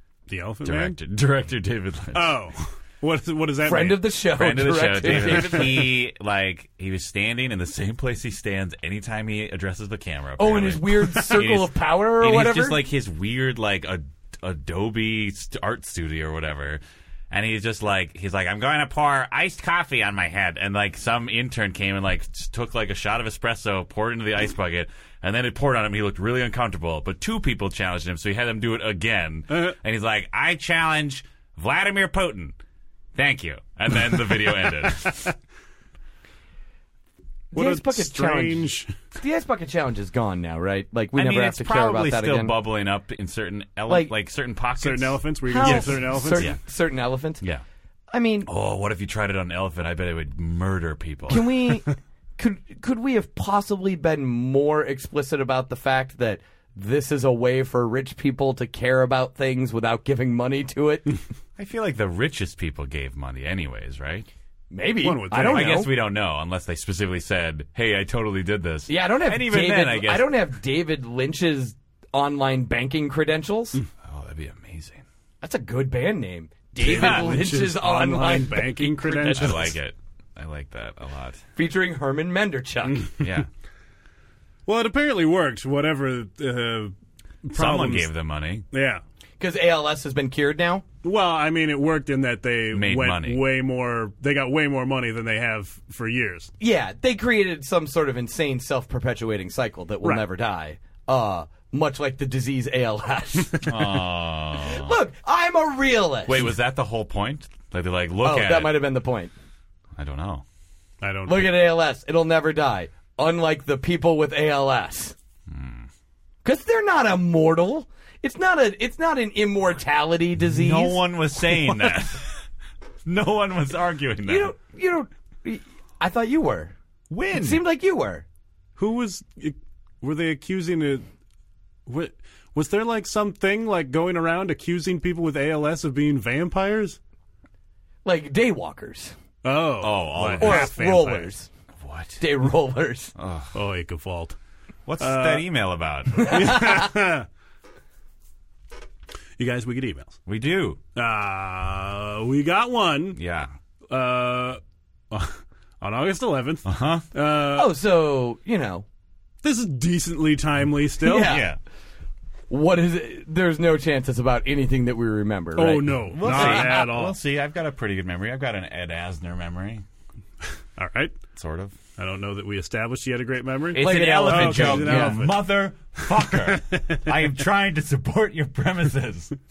the Elephant Director director David Lynch. Man. Oh, what what does that Friend mean? of the show. Friend of the show, directed David. David Lynch. He like he was standing in the same place he stands anytime he addresses the camera. Oh, in apparently. his weird And circle he's- of power or and whatever. He's just like his weird like a, Adobe st- art studio or whatever. And he's just like he's like I'm going to pour iced coffee on my head, and like some intern came and like s- took like a shot of espresso, poured it into the ice bucket, and then it poured on him. He looked really uncomfortable, but two people challenged him, so he had them do it again. Uh-huh. And he's like, I challenge Vladimir Putin Thank you. And then the video ended. What James a Puckett challenge. strange. The ice bucket challenge is gone now, right? Like we I never mean, have it's to care about probably that still again. bubbling up in certain ele- Like- like, certain pockets. Certain elephants. Were you How- going to say certain elephants? Certain, Yeah. certain elephants. Yeah. I mean, Oh, what if you tried it on an elephant? I bet it would murder people. can we could could we have possibly been more explicit about the fact that this is a way for rich people to care about things without giving money to it? I feel like the richest people gave money, anyways, right? Maybe One would I don't think. I know. guess we don't know unless they specifically said, "Hey, I totally did this." yeah, I don't have And even David, then, I guess don't have David Lynch's online banking credentials. Oh, that'd be amazing. That's a good band name. David Lynch's, Lynch's online, online banking, banking credentials. I like it. I like that a lot. featuring Herman Menderchuk. Yeah, Well, it apparently worked. Whatever. Uh, someone problems- gave them money. Yeah. Because ALS has been cured now. Well, I mean, it worked in that they Made went money. way more. They got way more money than they have for years. Yeah, they created some sort of insane self perpetuating cycle that will Right. never die. Uh, much like the disease ALS. Look, I'm a realist. Wait, was that the whole point? Like they're like, look oh, at that it. might have been the point. I don't know. I don't. Look at ALS; it'll never die. Unlike the people with ALS, Hmm. because they're not immortal. It's not a. It's not an immortality disease. No one was saying that. no one was arguing that. You don't. You don't. I thought you were. When? It seemed like you were. Who was? Were they accusing it? What, was there like something like going around accusing people with ALS of being vampires? Like daywalkers Oh, oh, all of or half vampires. rollers. what? Day rollers. Oh, it could fault. What's Uh, that email about? You guys, we get emails. we do. Uh, we got one Yeah. uh, on August 11th. Huh? oh, so you know This is decently timely still. Yeah. what is it? There's no chance it's about anything that we remember. Oh, right? no. We'll not see. at all. We'll see. I've got a pretty good memory. I've got an Ed Asner memory, All right. sort of. I don't know that we established you had a great memory. It's Like an, an elephant joke, elephant. Okay, you it's an motherfucker. I am trying to support your premises.